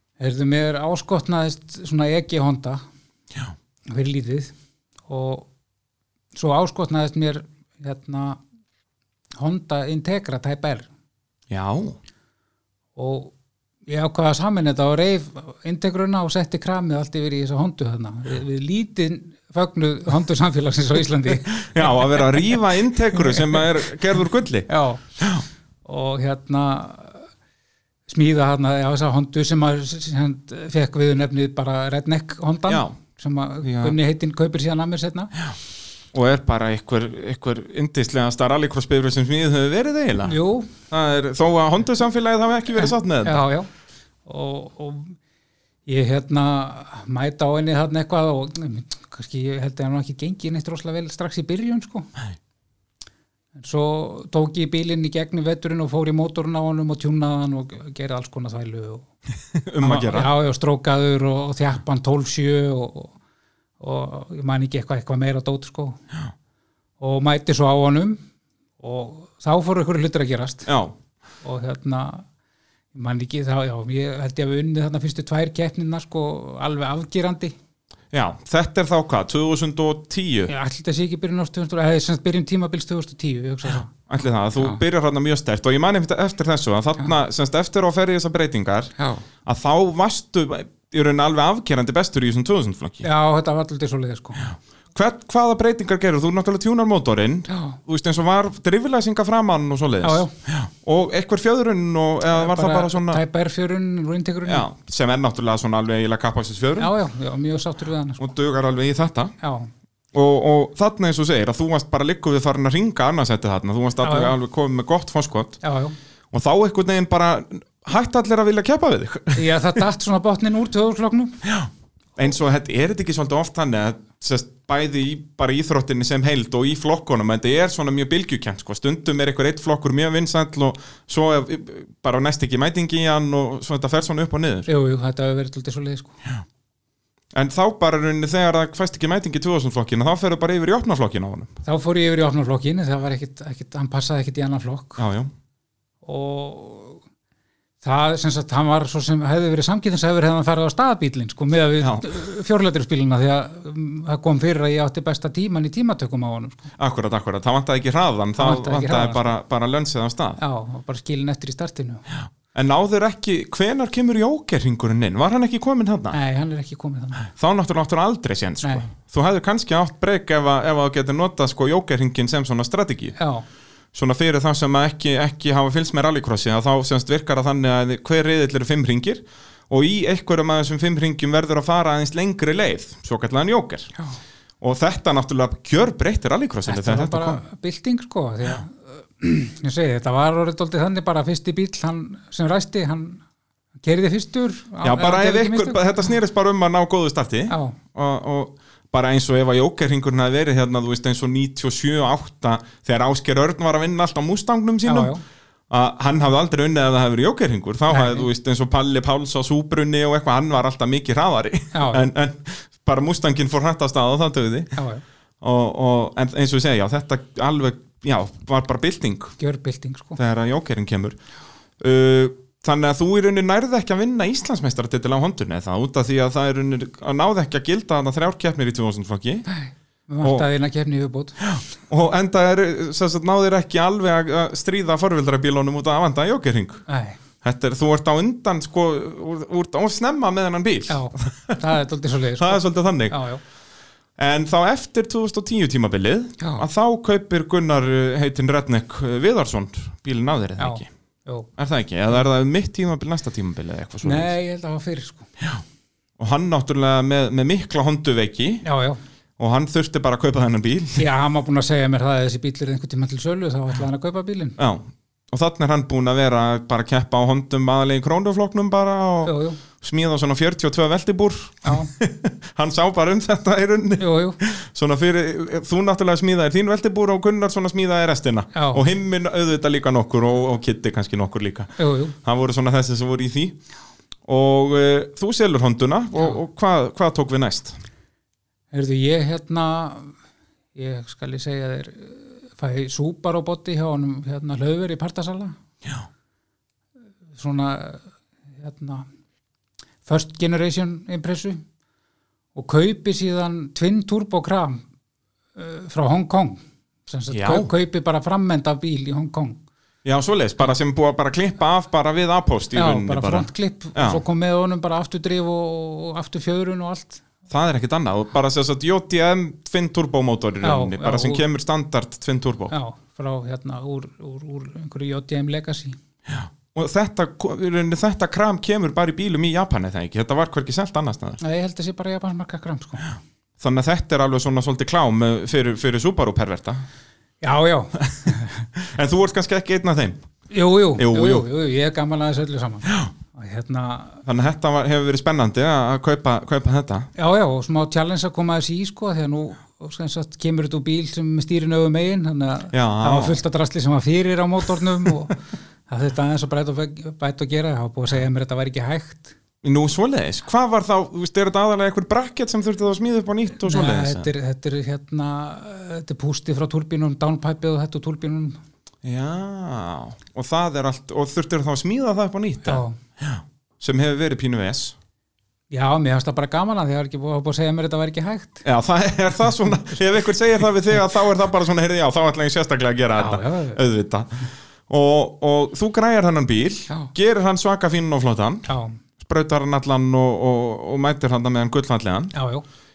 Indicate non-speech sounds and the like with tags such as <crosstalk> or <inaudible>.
Erðu mér áskotnaðist svona ekki honda Já. fyrir lítið og svo áskotnaðist mér hérna Honda Integra Type R Já. og ég ákvaða saman þetta og reif Integruna og setti kramið allt yfir í þessa Hondu þarna við, við lítið fögnu Hondu samfélagsins á Íslandi Já, að vera að rífa integru sem er gerður gulli. Já. og hérna smíða hérna já, þessa hondu sem að sem fekk við nefnið bara Redneck hondan Já. sem að Já. Gunni heitinn kaupir síðan að mér setna Og er bara einhver, einhver indislegasta rallycrossbifrið sem smíðið hefur verið eiginlega. Jú, Það er, þó að hondu samfélagið hafi ekki verið satt með þetta. já, já og, og ég hérna mæta á henni þarna eitthvað og mm, kannski ég held að hann ekki gengi neitt rosalega vel strax í byrjun sko Nei. en svo tók ég bílinn í gegnum veturinn og fór í mótorun á honum og tjúnaði hann og gerði alls konar þvælu og um að gera. Já, já, strókaður og, og þjappan 12-7 og, og, og ég man ekki eitthvað, eitthvað meira dót sko. og mæti svo á honum og þá fóru ykkur hlutur að gerast Já. og hérna ég man ekki þá, já, ég held ég að við unnið þarna fyrstu tvær keppnina sko alveg afgerandi, Já, þetta er þá hvað, 2010 ég ætli þetta sé ekki byrjun árs 2000, eða sem sagt byrjun tímabils 2010 ég hugsa það, ætli það, þú byrjar hérna mjög stert og ég man eftir, eftir þessu að þarna, semst eftir að ferja þessar breytingar já að þá varstu í raunin alveg afkerandi bestur í þessum 2000 flokki Já, þetta var alltaf svo leiðið sko Hvert, hvaða breytingar gerur, þú náttúrulega tjúnar mótorinn Já. þú veist eins og var driflæsinga framann og svoleiðis Já, já. og eitthvað fjöðrun og eða var það bara svona Tæpa R-fjörun, Rúintegrun já, sem er náttúrulega svona alveg eiginlega kappaksins já, fjöðrun já, já, mjög sáttur við hann sko. og dugar alveg í þetta Já, og, og þarna eins og segir að þú varst bara likkuð við farin að ringa annarsetti þarna, þú varst Já, alveg, já. alveg komið með gott fórskot já, já og þá einhvern veginn bara hætti allir að vilja keppa við þig <laughs> Já, það datt svona botnin úr tvöðurkloknum. eins og þetta er þetta ekki svolítið oft þannig að sest, bæði í, bara í íþróttinni sem heild og í flokkunum, en þetta er svona mjög bylgjukjent sko. stundum er einhver eitt flokkur mjög vinsæll og svo er, bara næst ekki mætingi í hann og svo þetta fer svona upp og niður Jú, jú, þetta hefur verið alltaf svo leið, sko. en þá bara rauninni þegar það fæst ekki mætingi í 2000 flokkina, þá ferðu bara yfir í opnaflokkin á honum Þá fór ég yfir í opnarflokkin, það var ekkit, ekkit, hann passaði ekkit í annan flokk já, já, og það, sem sagt, hann var svo sem hefði verið samkýðinshefur hefði hann farið á staðbílinn, sko, með að við fjórlætirspílinna því að um, það kom fyrir að ég átti besta tíman í tímatökum á honum, sko. akkurat, akkurat það vantaði ekki hraðan, það vantaði ekki vantaði hraðann, sko. bara, bara lönsið á stað Já, og bara skilin eftir í startinu. en náður ekki, hvenar kemur jókerringurinn inn, var hann ekki komin hann? Nei, hann er ekki komið þannig. þá náttúrulega áttur aldrei sér sko. Nei. þú hefði kannski átt breyk ef, að- ef að þú getur notað sko, jókerhingin sem svona strategíu Já, svona fyrir það sem að ekki, ekki hafa fylgst með rallycrossi að þá semst virkar það þannig að hver reyðill eru fimm ringir og í einhverjum af þessum fimm ringjum verður að fara aðeins lengri leið, svo kallan jóker Já. og þetta náttúrulega gjör breytir rallycrossinu þetta þegar var bara kom. bylting sko því að, ég segi þetta var orðið dóldið þannig bara fyrsti bíl hann, sem ræsti, hann keriði fyrstur Já, bara ef ykkur, mistök. þetta snýrist bara um að ná góðu starti Já, og, og bara eins og ef að jókerringurinn hafi verið hérna, þú veist, eins og 97-8 þegar Ásker Örn var að vinna allt á Mustangnum sínum Já, já. að hann hafði aldrei unnið að það hefði verið jókerringur þá Nei. hafði, þú veist, eins og Palli Páls á Súbrunni og eitthvað, hann var alltaf mikið hraðari Já, já. <laughs> en, en bara Mustangin fór hrætt af stað og það döði já, já, og, og en eins og ég segja, já, þetta alveg, já, var bara bylting gjör bylting sko þegar að jókerinn kemur uh, þannig að þú í rauninni nærði ekki að vinna Íslandsmeistartitil á hondunni eða það út af því að það er rauninni að náði ekki að gilda þannig þrjár keppnir í 2000 flokki við vantaði eina kefni viðbót og enda er, sem sagt, náðir ekki alveg að- að stríða forvildrabílónum út af avanda jókerring Nei, Þetta er, þú ert á undan sko, úr, úr, úr snemma með hennan bíl já, það er dóldið svo leiðis það er svolítið þannig já, já, en þá eftir 2010 tímabilið Já. að þá kaupir Gunnar uh, heitinn Redneck uh, Viðarsson bílinn af þeir eða já, ekki já. Er það ekki? Eða er það mitt tímabil, næsta tímabil eða eitthvað svo Nei, ég held að það var fyrir sko og hann náttúrulega með, með mikla honduveiki Já, já, og hann þurfti bara að kaupa þennan bíl já, hann var búin að segja mér það að þessi bíl er einhvern tímann til sölu þá ætlaði hann að kaupa bílinn já, og þannig er hann búin að vera bara að keppa á hondum aðalegi krónufloknum bara og Jú, jú, smíða svona 42 veltibúr já, hann sá bara um þetta í runni jú, jú svona fyrir, þú náttúrulega smíðaðir þín veltibúr og Gunnar svona smíðaði restina Já. og himmin auðvitað líka nokkur og, og Kitty kannski nokkur líka Jú, jú, það voru svona þessi sem voru í því og uh, þú selur honduna og, og hvað, hvað tók við næst? heyrðu ég hérna ég skal ég segja þér eh, fæ súpar á botti hjá honum hérna hlaufur í partasala Já. svona eh, hérna first generation impressu og kaupi síðan twin turbo kram uh, frá Hong Kong sem sagt Já. kau- kaupi bara frammend af bíl í Hong Kong Já, svoleiðis, bara sem búið að bara klippa af bara við apost í já, rauninni bara frontklipp Já. og svo kom með honum bara aftur drif og, og aftur fjörun og allt Það er ekkit annað, og bara sem sagt JTM Twin Turbo mótor í Já, rauninni, bara já, sem og- kemur standard Twin Turbo. já, frá hérna úr, úr, úr einhverju JDM Legacy Og þetta, ko- í rauninni, þetta kram kemur bara í bílum í Japani þegar ekki, þetta var hverki selt annars staðar. Nei, ég held að sé bara japansmarka kram sko. Þannig að þetta er alveg svona svolítið klám eh, fyrir, fyrir Subaru perverta. Já, já, En þú ert kannski ekki einn af þeim. jú, jú, Jú, jú, jú. jú, jú ég er gaman að þessu öllu saman og hérna, Þannig að þetta var, hefur verið spennandi að að kaupa, kaupa þetta. já, já, og smá challenge að koma þessi í sko, þegar nú og sem sagt, kemur þetta úr bíl sem stýrin öfum megin þannig að Já. það var fullt að drasli sem var fyrir á mótornum og <laughs> það þetta aðeins að bæta og, bæta og gera, það var búið að segja mér að þetta væri ekki hægt Nú, svoleiðis. Hvað var þá, þú veist, er þetta aðalega einhver bracket sem þurfti þá að smíða upp á nýtt og Nei, svoleiðis? þetta, er, þetta er hérna þetta er pústi frá turbínum, downpipe og þetta turbínum Já, og það er allt, og þurftir þá að smíða það upp á nýtt? já, sem hefur verið pínu VS já mér fannst það bara gaman að því það var ekki búið, það var búið að segja mér að þetta væri ekki hægt Já, það <laughs> er það svona, ef ykkur segir það við þig að þá er það bara svona, heyrði, já, þá ætla ég sérstaklega að gera Já, þetta, já, já. auðvitað og, og þú græjar hennan bíl Já. gerir hann svaka fínan og flottan Já, sprautar hann allan og, og, og mætir hann með hann gullfallegan já, já